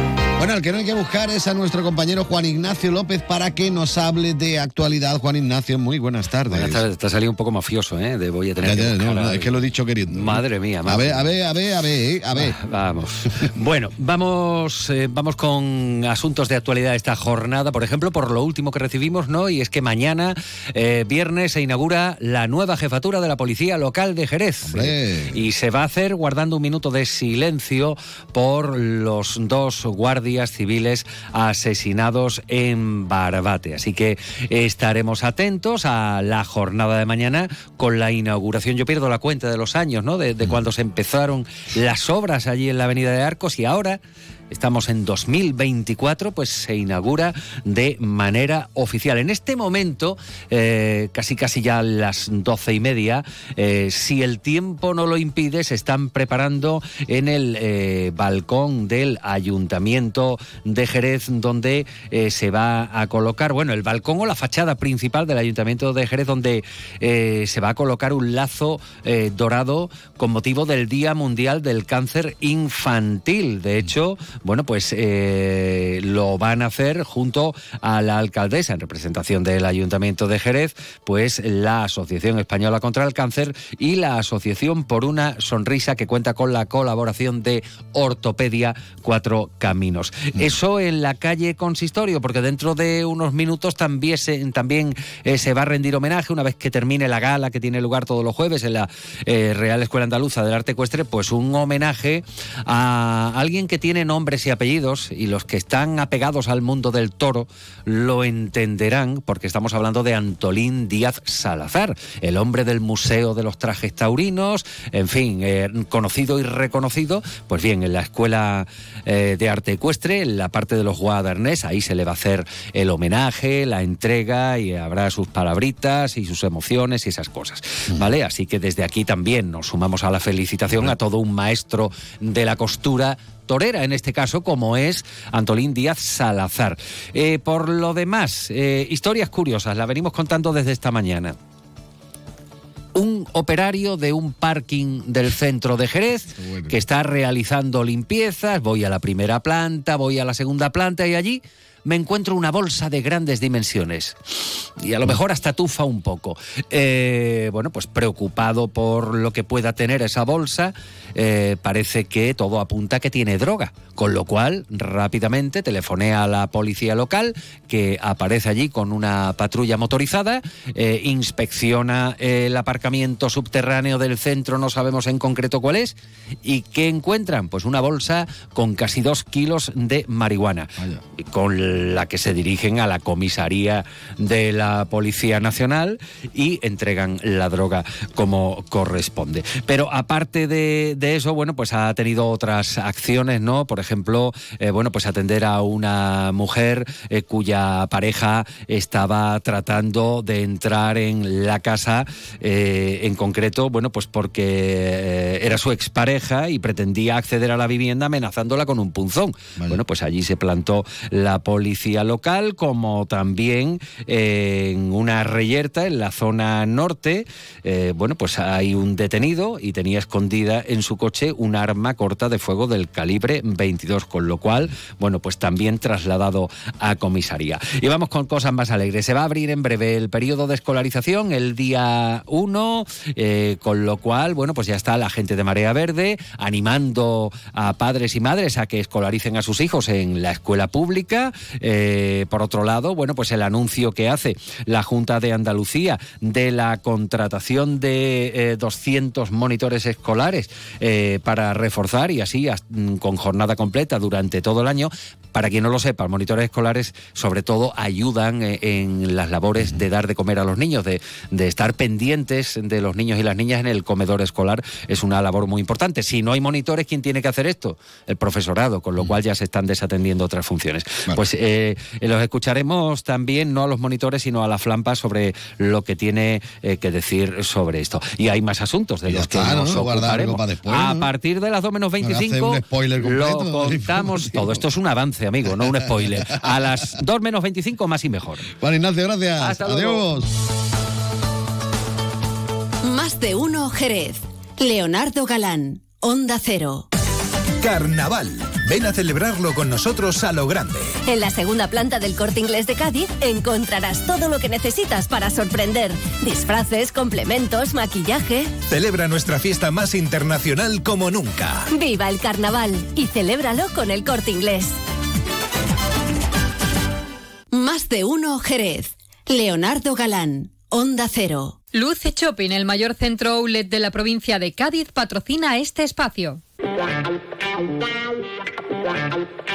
Bueno, el que no hay que buscar es a nuestro compañero Juan Ignacio López para que nos hable de actualidad. Juan Ignacio, muy buenas tardes. Buenas tardes, te ha salido un poco mafioso, ¿eh? De voy a tener Ya, ya, que no, buscar no, a- es que lo he dicho queriendo. Madre mía, A madre ver, a ver, a ver, a ver, eh, a ver. Ah, Vamos. Bueno, vamos, eh, vamos con asuntos de actualidad esta jornada, por ejemplo, por lo último que recibimos, ¿no? Y es que mañana, eh, viernes, se inaugura la nueva jefatura de la Policía Local de Jerez. Hombre. Y se va a hacer guardando un minuto de silencio por los dos guardias civiles asesinados en Barbate. Así que estaremos atentos a la jornada de mañana con la inauguración. Yo pierdo la cuenta de los años, ¿no? De, de cuando se empezaron las obras allí en la Avenida de Arcos y ahora Estamos en 2024, pues se inaugura de manera oficial. En este momento, eh, casi casi ya las doce y media, eh, si el tiempo no lo impide, se están preparando en el eh, balcón del Ayuntamiento de Jerez, donde eh, se va a colocar, bueno, el balcón o la fachada principal del Ayuntamiento de Jerez, donde se va a colocar un lazo dorado con motivo del Día Mundial del Cáncer Infantil. De hecho, bueno, pues eh, lo van a hacer junto a la alcaldesa en representación del Ayuntamiento de Jerez, pues la Asociación Española contra el Cáncer y la Asociación por una Sonrisa que cuenta con la colaboración de Ortopedia Cuatro Caminos. Eso en la calle Consistorio, porque dentro de unos minutos también, se, también eh, se va a rendir homenaje una vez que termine la gala que tiene lugar todos los jueves en la eh, Real Escuela Andaluza del Arte Ecuestre, pues un homenaje a alguien que tiene nombres y apellidos y los que están apegados al mundo del toro lo entenderán porque estamos hablando de Antolín Díaz Salazar, el hombre del Museo de los Trajes Taurinos, en fin, eh, conocido y reconocido, pues bien, en la Escuela eh, de Arte Ecuestre, en la parte de los guadernés, ahí se le va a hacer el homenaje, la entrega y habrá sus palabritas y sus emociones y esas cosas, ¿vale? Así que desde aquí también nos sumamos a la felicitación a todo un maestro de la costura torera en este caso, como es Antolín Díaz Salazar. Eh, por lo demás, eh, historias curiosas, la venimos contando desde esta mañana. Un operario de un parking del centro de Jerez Bueno. que está realizando limpiezas, voy a la primera planta, voy a la segunda planta y allí me encuentro una bolsa de grandes dimensiones y a lo mejor hasta tufa un poco. Eh, bueno, pues preocupado por lo que pueda tener esa bolsa, eh, parece que todo apunta que tiene droga, con lo cual rápidamente telefoné a la policía local que aparece allí con una patrulla motorizada, eh, inspecciona el aparcamiento subterráneo del centro, no sabemos en concreto cuál es, y ¿qué encuentran? Pues una bolsa con casi dos kilos de marihuana Vaya. con la que se dirigen a la comisaría de la Policía Nacional y entregan la droga como corresponde. Pero aparte de, de eso, bueno, pues ha tenido otras acciones, ¿no? Por ejemplo, eh, bueno, pues atender a una mujer eh, cuya pareja estaba tratando de entrar en la casa, eh, en concreto, bueno, pues porque era su expareja y pretendía acceder a la vivienda amenazándola con un punzón. Bueno, pues allí se plantó la policía local, como también en una reyerta en la zona norte. bueno, pues hay un detenido y tenía escondida en su coche un arma corta de fuego del calibre 22, con lo cual, bueno, pues también trasladado a comisaría. Y vamos con cosas más alegres. Se va a abrir en breve el periodo de escolarización, el día 1, eh, con lo cual, bueno, pues ya está la gente de Marea Verde animando a padres y madres a que escolaricen a sus hijos en la escuela pública. Eh, por otro lado, bueno, pues el anuncio que hace la Junta de Andalucía de la contratación de eh, 200 monitores escolares eh, para reforzar y así as- mm, con jornada completa durante todo el año. Para quien no lo sepa, monitores escolares sobre todo ayudan eh, en las labores de dar de comer a los niños, de, de estar pendientes de los niños y las niñas en el comedor escolar. Es una labor muy importante. Si no hay monitores, ¿quién tiene que hacer esto? El profesorado, con lo cual ya se están desatendiendo otras funciones. Vale. Pues eh, los escucharemos también, no a los monitores, sino a la flampa sobre lo que tiene eh, que decir sobre esto. Y hay más asuntos de los que nos ocuparemos. a partir de las 2 menos 25 lo contamos todo. Esto es un avance, amigo, no un spoiler. A las 2 menos 25 más y mejor. Juan Ignacio, gracias. Adiós. Más de uno, Jerez. Leonardo Galán, Onda Cero. Carnaval. Ven a celebrarlo con nosotros a lo grande. En la segunda planta del Corte Inglés de Cádiz encontrarás todo lo que necesitas para sorprender. Disfraces, complementos, maquillaje. Celebra nuestra fiesta más internacional como nunca. Viva el carnaval y celébralo con el Corte Inglés. Más de uno, Jerez. Leonardo Galán, Onda Cero. Luce Shopping, el mayor centro outlet de la provincia de Cádiz, patrocina este espacio.